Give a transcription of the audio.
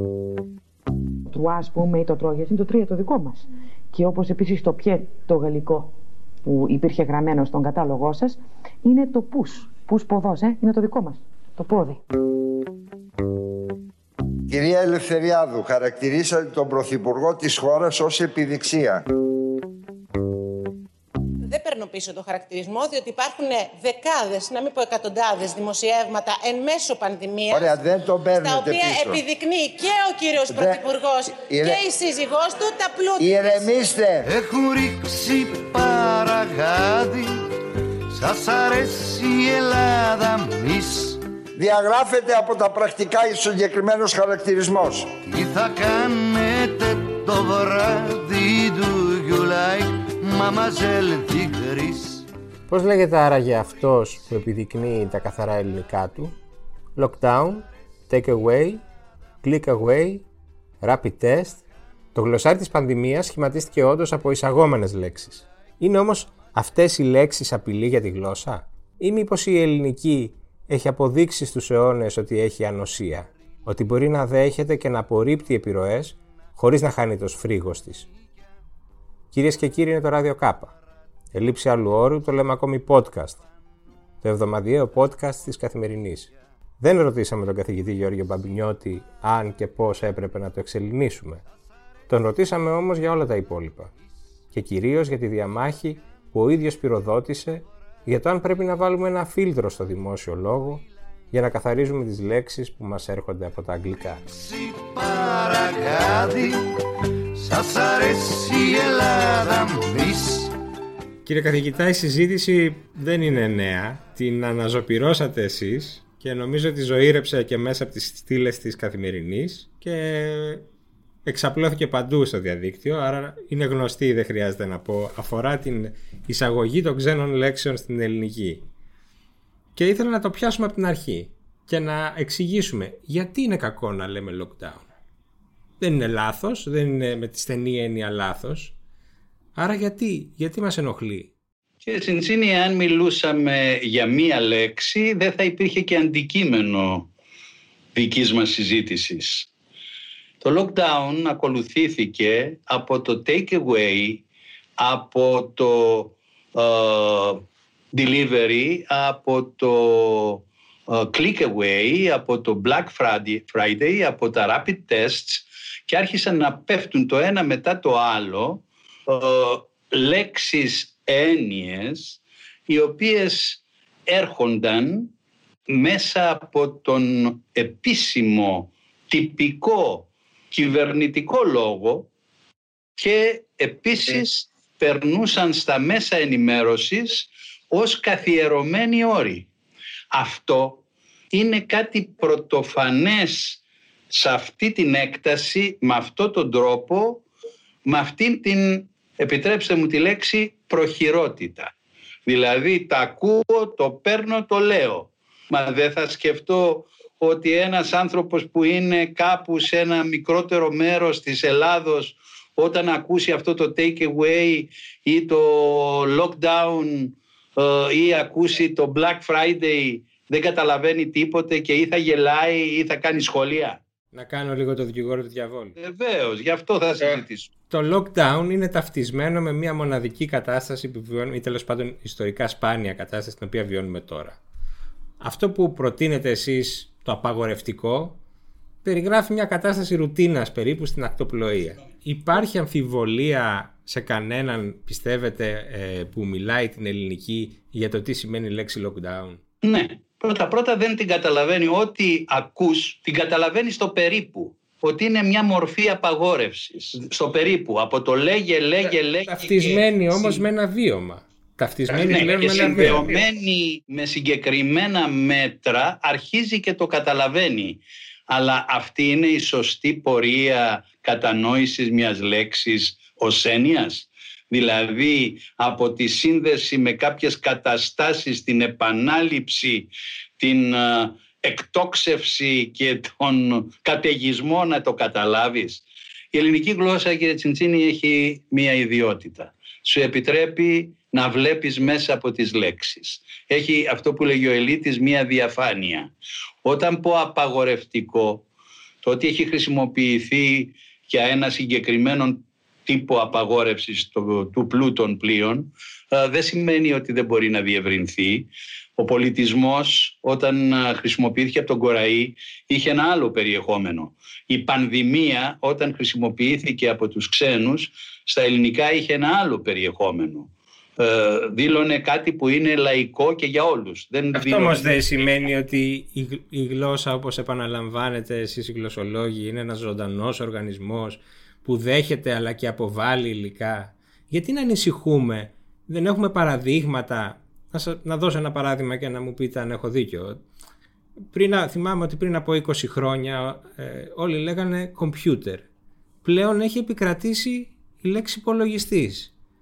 Τρουά, ας πούμε, ή το Τρόγια είναι το τρία το δικό μας. Και όπως επίσης το πιέ το γαλλικό που υπήρχε γραμμένο στον κατάλογό σας είναι το πού. Πού ποδός, ε, είναι το δικό μας. Το πόδι. Κυρία Ελευθεριάδου, χαρακτηρίσατε τον Πρωθυπουργό της χώρας ως επιδειξία. Δεν παίρνω πίσω το χαρακτηρισμό, διότι υπάρχουν δεκάδες, να μην πω εκατοντάδες δημοσιεύματα εν μέσω πανδημίας, Ωραία, δεν το παίρνετε στα οποία πίσω. επιδεικνύει και ο κύριος Δεν- Πρωθυπουργός Ηρε- και η σύζυγός του τα πλούτη της. Ηρεμήστε! Έχουν ρίξει παραγάδι Σας αρέσει η Ελλάδα μης Διαγράφεται από τα πρακτικά ο συγκεκριμένος χαρακτηρισμός. Τι θα κάνετε το βράδυ Do you like Mademoiselle Tigris Πώς λέγεται άραγε αυτός που επιδεικνύει τα καθαρά ελληνικά του; Lockdown, Take away, Click away, Rapid test Το γλωσσάρι της πανδημίας σχηματίστηκε όντως από εισαγόμενες λέξεις. Είναι όμως αυτές οι λέξεις απειλή για τη γλώσσα; Ή μήπως η ελληνική έχει αποδείξει στους αιώνες ότι έχει ανοσία, ότι μπορεί να δέχεται και να απορρίπτει επιρροές χωρίς να χάνει το σφρίγος της; Κυρίες και κύριοι, είναι το Ράδιο Κάπα. Ελήψη άλλου όρου το λέμε ακόμη podcast. Το εβδομαδιαίο podcast της Καθημερινής. Δεν ρωτήσαμε τον καθηγητή Γιώργο Μπαμπινιώτη αν και πώς έπρεπε να το εξελινήσουμε. Τον ρωτήσαμε όμως για όλα τα υπόλοιπα. Και κυρίως για τη διαμάχη που ο ίδιος πυροδότησε για το αν πρέπει να βάλουμε ένα φίλτρο στο δημόσιο λόγο για να καθαρίζουμε τις λέξεις που μας έρχονται από τα αγγλικά. Παραγάδι Σας αρέσει η Ελλάδα μης Κύριε καθηγητά, η συζήτηση δεν είναι νέα. Την αναζωπυρώσατε εσείς και νομίζω ότι ζωήρεψε και μέσα από τις στήλες της καθημερινής και εξαπλώθηκε παντού στο διαδίκτυο, άρα είναι γνωστή, δεν χρειάζεται να πω, αφορά την εισαγωγή των ξένων λέξεων στην ελληνική. Και ήθελα να το πιάσουμε από την αρχή και να εξηγήσουμε γιατί είναι κακό να λέμε lockdown. Δεν είναι λάθος, δεν είναι με τη στενή έννοια λάθος, Άρα γιατί, γιατί μας ενοχλεί; Κύριε Τσιντσίνη, αν μιλούσαμε για μία λέξη, δεν θα υπήρχε και αντικείμενο δικής μας συζήτησης. Το lockdown ακολουθήθηκε από το take away, από το ε, delivery, από το ε, click away, από το Black Friday, Friday, από τα rapid tests και άρχισαν να πέφτουν το ένα μετά το άλλο ε, λέξεις, έννοιες οι οποίες έρχονταν μέσα από τον επίσημο τυπικό κυβερνητικό λόγο και επίσης περνούσαν στα μέσα ενημέρωσης ως καθιερωμένοι όροι. Αυτό είναι κάτι πρωτοφανές σε αυτή την έκταση, με αυτόν τον τρόπο, με αυτήν την, επιτρέψτε μου τη λέξη, προχειρότητα. Δηλαδή τα ακούω, το παίρνω, το λέω. Μα δεν θα σκεφτώ ότι ένας άνθρωπος που είναι κάπου σε ένα μικρότερο μέρος της Ελλάδος όταν ακούσει αυτό το take away ή το lockdown ε, ή ακούσει το Black Friday δεν καταλαβαίνει τίποτε και ή θα γελάει ή θα κάνει σχολεία. Να κάνω λίγο το δικηγόρο του διαβόλου. Βεβαίως, γι' αυτό θα συζητήσουμε. Το lockdown είναι ταυτισμένο με μια μοναδική κατάσταση που βιώνουμε, ή τέλος πάντων ιστορικά σπάνια κατάσταση την οποία βιώνουμε τώρα. Αυτό που προτείνετε εσείς, το απαγορευτικό, περιγράφει μια κατάσταση ρουτίνας περίπου στην ακτοπλοεία. Υπάρχει αμφιβολία σε κανέναν, πιστεύετε, ε, που μιλάει την ελληνική για το τι σημαίνει η λέξη lockdown; Ναι, πρώτα πρώτα δεν την καταλαβαίνει. Ό,τι ακούς την καταλαβαίνεις στο περίπου. Ότι είναι μια μορφή απαγόρευσης. Στο περίπου. Από το λέγε, λέγε, λέγε. Ταυτισμένη και- όμως με ένα βίωμα. Ταυτισμένη ναι, πλέον και με ένα βίωμα. συνδεωμένη με συγκεκριμένα μέτρα αρχίζει και το καταλαβαίνει. Αλλά αυτή είναι η σωστή πορεία κατανόησης μιας λέξης ως έννοιας. Δηλαδή από τη σύνδεση με κάποιες καταστάσεις, την επανάληψη, την ε, εκτόξευση και τον καταιγισμό να το καταλάβεις. Η ελληνική γλώσσα, κύριε Τσιντσίνη, έχει μία ιδιότητα. Σου επιτρέπει να βλέπεις μέσα από τις λέξεις. Έχει αυτό που λέγει ο Ελίτης μία διαφάνεια. Όταν πω απαγορευτικό, το ότι έχει χρησιμοποιηθεί για ένα συγκεκριμένο τύπο απαγόρευσης του, του πλούτων πλοίων, ε, δεν σημαίνει ότι δεν μπορεί να διευρυνθεί. Ο πολιτισμός όταν ε, χρησιμοποιήθηκε από τον Κοραή είχε ένα άλλο περιεχόμενο. Η πανδημία όταν χρησιμοποιήθηκε από τους ξένους στα ελληνικά είχε ένα άλλο περιεχόμενο. Ε, δήλωνε κάτι που είναι λαϊκό και για όλους. Δεν Αυτό δήλωνε... όμως δεν σημαίνει ότι η, η γλώσσα όπως επαναλαμβάνετε εσείς οι γλωσσολόγοι είναι ένας ζωντανός οργανισμός που δέχεται αλλά και αποβάλλει υλικά. Γιατί να ανησυχούμε, δεν έχουμε παραδείγματα. Να, να δώσω ένα παράδειγμα και να μου πείτε αν έχω δίκιο. Πριν, θυμάμαι ότι πριν από 20 χρόνια ε, όλοι λέγανε computer. Πλέον έχει επικρατήσει η λέξη υπολογιστής.